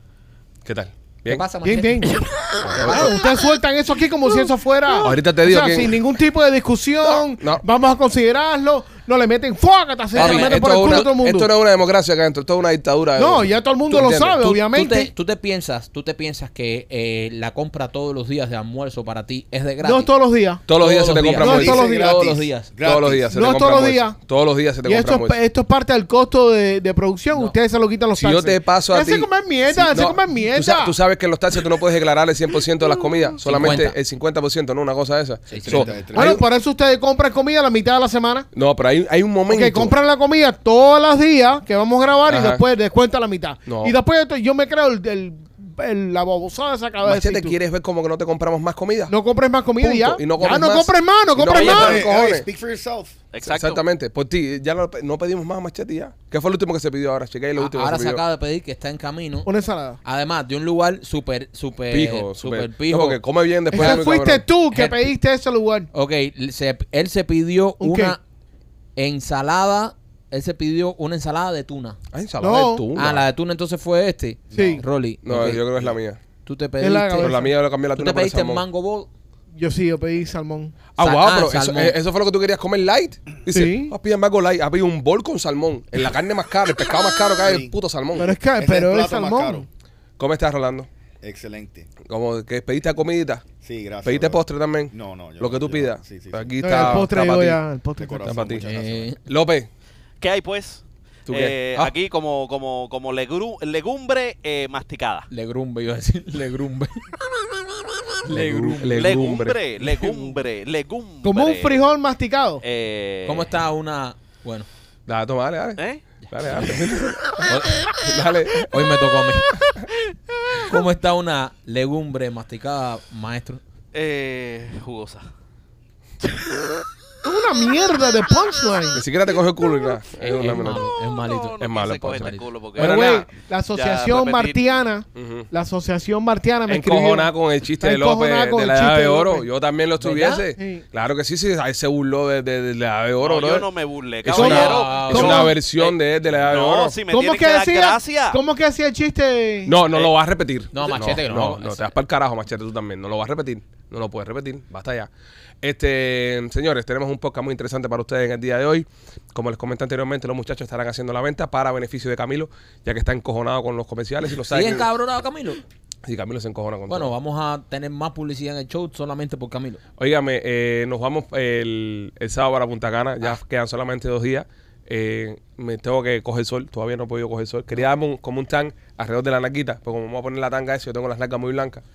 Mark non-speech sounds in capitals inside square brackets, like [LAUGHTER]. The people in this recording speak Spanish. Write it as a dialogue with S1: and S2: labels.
S1: ¿Qué tal?
S2: ¿Qué
S1: ¿Bien?
S2: pasa,
S3: Bien,
S2: Machete?
S3: bien. Ah, ustedes sueltan eso aquí como si eso fuera.
S1: Ahorita te digo
S3: O sea,
S1: que-
S3: sin ningún tipo de discusión.
S1: No, no.
S3: Vamos a considerarlo. No le meten fuácata, se
S1: Papi,
S3: lo meten
S1: esto,
S3: por
S1: es
S3: el culo
S1: una-
S3: a todo el mundo.
S1: esto no es una democracia acá adentro, esto es una dictadura.
S3: No, ya todo el mundo
S1: ¿Tú
S3: lo
S1: entiendes?
S3: sabe.
S2: Tú-
S3: obviamente.
S2: Tú te, tú te piensas, tú te piensas que eh, la compra todos los días de almuerzo para ti es de gratis.
S3: No es todos los días.
S1: Todos los días se
S2: Todos
S1: te
S2: los
S1: compra
S3: días. No,
S1: hamburguesa.
S3: todos los días.
S2: Todos los días.
S1: Todos los días se
S3: No
S1: te
S3: es
S1: compra
S3: todos los
S1: hamburguesa.
S3: días.
S1: Todos los días se te
S3: Y
S1: compra
S3: esto, es-
S1: hamburguesa.
S3: esto es parte del costo de, de producción. Ustedes se lo quitan los
S1: Si yo
S3: taxes.
S1: te paso a
S3: Ya
S1: ti.
S3: se comen mierda,
S1: si-
S3: ya
S1: no,
S3: se comen
S1: Tú, sa-
S3: mierda. Mm,
S1: tú sabes que en los taxis tú no puedes declarar el 100% de las comidas, solamente
S2: 50.
S1: el 50%, ¿no? Una cosa de esa.
S2: Sí,
S1: So,
S2: 30,
S1: hay
S3: Bueno,
S1: un-
S3: por eso ustedes compran comida la mitad de la semana.
S1: no, pero hay, hay un momento.
S3: Que compran la comida todos los días que vamos a grabar
S1: Ajá.
S3: y después descuenta la mitad.
S1: No.
S3: Y después de esto, yo me creo el, el- el- la babosada esa que acabas de
S1: Machete,
S3: decir tú.
S1: ¿quieres ver como que no te compramos más comida?
S3: No compres más comida
S1: Punto.
S3: y ya.
S1: Y no
S3: ya
S1: compres
S3: no
S1: más.
S3: compres más,
S1: Y
S3: no
S1: no
S3: compres
S1: vayas
S3: más.
S1: para-
S4: Oye,
S1: cojones.
S4: oye, speak for yourself.
S5: Exacto.
S1: Exactamente. Por ti, ya no, no pedimos más machete y ya. ¿Qué fue lo último que se pidió ahora? Chequea lo
S2: A-
S1: último
S2: Ah, Ahora
S1: que
S2: se
S1: se pidió.
S2: acaba de pedir que está en camino.
S3: Una ensalada.
S2: Además, de un lugar súper, súper,
S1: Pijo,
S2: eh, súper
S1: super
S2: pijo.
S1: Porque come bien después.
S3: Ese
S1: muy
S3: fuiste
S1: cabrón.
S3: tú que
S2: Gente.
S3: pediste ese lugar.
S2: Ok, l- se- él se pidió
S3: ¿Un
S2: una ensalada. Él se pidió una ensalada de tuna.
S1: Ah, ensalada
S3: No.
S1: de tuna.
S2: Ah, la de tuna entonces fue este.
S3: Sí.
S2: Rolly.
S1: No,
S2: ok.
S1: yo creo que es la mía.
S2: Tú te
S3: Es la de
S1: Pero
S2: pediste.
S1: la mía lo cambié la
S2: Tú
S1: tuna
S2: te
S1: por el
S2: pediste
S1: salmón.
S2: mango ball.
S3: Yo sí, yo pedí salmón.
S1: Ah,
S2: Sa-
S1: wow,
S2: ah,
S1: pero eso,
S2: salmón.
S1: eh, eso fue lo que tú querías comer light. Dice,
S3: Sí.
S1: ah, pide mango light. Ah, pide un bol con salmón. En la carne más cara, el pescado más caro que hay,
S4: Sí.
S1: el puto salmón.
S3: Pero es que,
S4: Ese
S3: pero
S4: el
S3: es
S4: plato más
S3: salmón.
S1: ¿Cómo estás, Rolando?
S4: caro. Excelente.
S1: Como que pediste comidita.
S4: Ah, Sí, gracias.
S1: ¿Pediste
S4: brother.
S1: postre también?
S4: No, no, yo
S1: Lo que
S4: no,
S1: tú
S4: yo
S1: pidas. Pues
S4: no. Sí, sí, sí.
S1: Aquí
S3: No,
S1: está.
S3: el postre
S1: está
S3: yo
S1: pa' ti.
S3: ya, el postre.
S4: De corazón,
S1: Está para ti.
S4: muchas
S3: [LAUGHS]
S4: gracias.
S2: Eh,
S1: López,
S5: ¿Qué hay, pues?
S1: ¿Tú qué?
S5: Eh,
S1: Ah.
S5: Aquí como, como, como legru- legumbre eh, masticada.
S2: legrumbe, iba a decir. [LAUGHS] Legrumbe.
S1: Legru-
S5: Legumbre, legumbre, legumbre.
S3: Como un frijol masticado.
S5: Eh,
S2: ¿Cómo está una.? Bueno,
S1: Dale, toma, dale, dale.
S5: ¿Eh?
S1: Dale, dale. [LAUGHS] dale.
S2: hoy me tocó a mí. ¿Cómo está una legumbre masticada, maestro?
S5: Eh, jugosa.
S3: Es una mierda de
S1: Ni
S3: punchline.
S1: siquiera te coge el culo y nada.
S5: Eh,
S1: Es una
S2: malo,
S1: minuto.
S2: es malito.
S5: No, no,
S1: Es malo, pues,
S5: se coge
S1: Poncho.
S5: este culo porque-
S1: Bueno,
S3: Pero,
S1: nada.
S3: güey, la asociación
S5: repetir.
S3: martiana,
S1: Ujú.
S3: la asociación martiana me escribió.
S1: Encojonada con el chiste
S3: Está
S1: de López
S3: encojonada con
S1: de la
S3: el chiste
S1: edad de
S3: de
S1: oro.
S3: López.
S1: Yo también lo
S2: ¿Verdad?
S1: estuviese.
S3: Sí.
S1: Claro que sí, sí. Ahí se burló de, de- de la edad de oro,
S5: No,
S1: brother.
S5: yo no me burlé,
S1: Es
S5: caballero.
S1: una,
S2: caballero.
S1: es una
S3: ¿Cómo?
S1: versión de él de la edad de
S5: No,
S1: oro.
S5: si me
S3: ¿Cómo
S5: tienes
S3: que
S5: que dar
S3: hacía?
S5: gracias.
S3: ¿Cómo que hacía el chiste?
S1: No, no lo vas a repetir.
S2: No, Machete, que no.
S1: No, no, te vas para el carajo, Machete, tú también. No lo vas a repetir. No lo puedes repetir. Basta ya. Este, señores, tenemos un podcast muy interesante para ustedes en el día de hoy. Como les comenté anteriormente, los muchachos estarán haciendo la venta para beneficio de Camilo, ya que está encojonado con los comerciales y no sabe.
S2: ¿Sigues
S1: que-
S2: cabronado, Camilo?
S1: Sí, Camilo se encojona con
S2: Bueno,
S1: todo.
S2: vamos a tener más publicidad en el show solamente por Camilo.
S1: Óigame, eh, nos vamos el, el sábado para Punta Cana. Ya quedan solamente dos días. Eh, me tengo que coger sol. Todavía no he podido coger sol. Quería darme un- como un tan alrededor de la naquita. Pero como me voy a poner la tanga esa, yo tengo las nalgas muy blancas.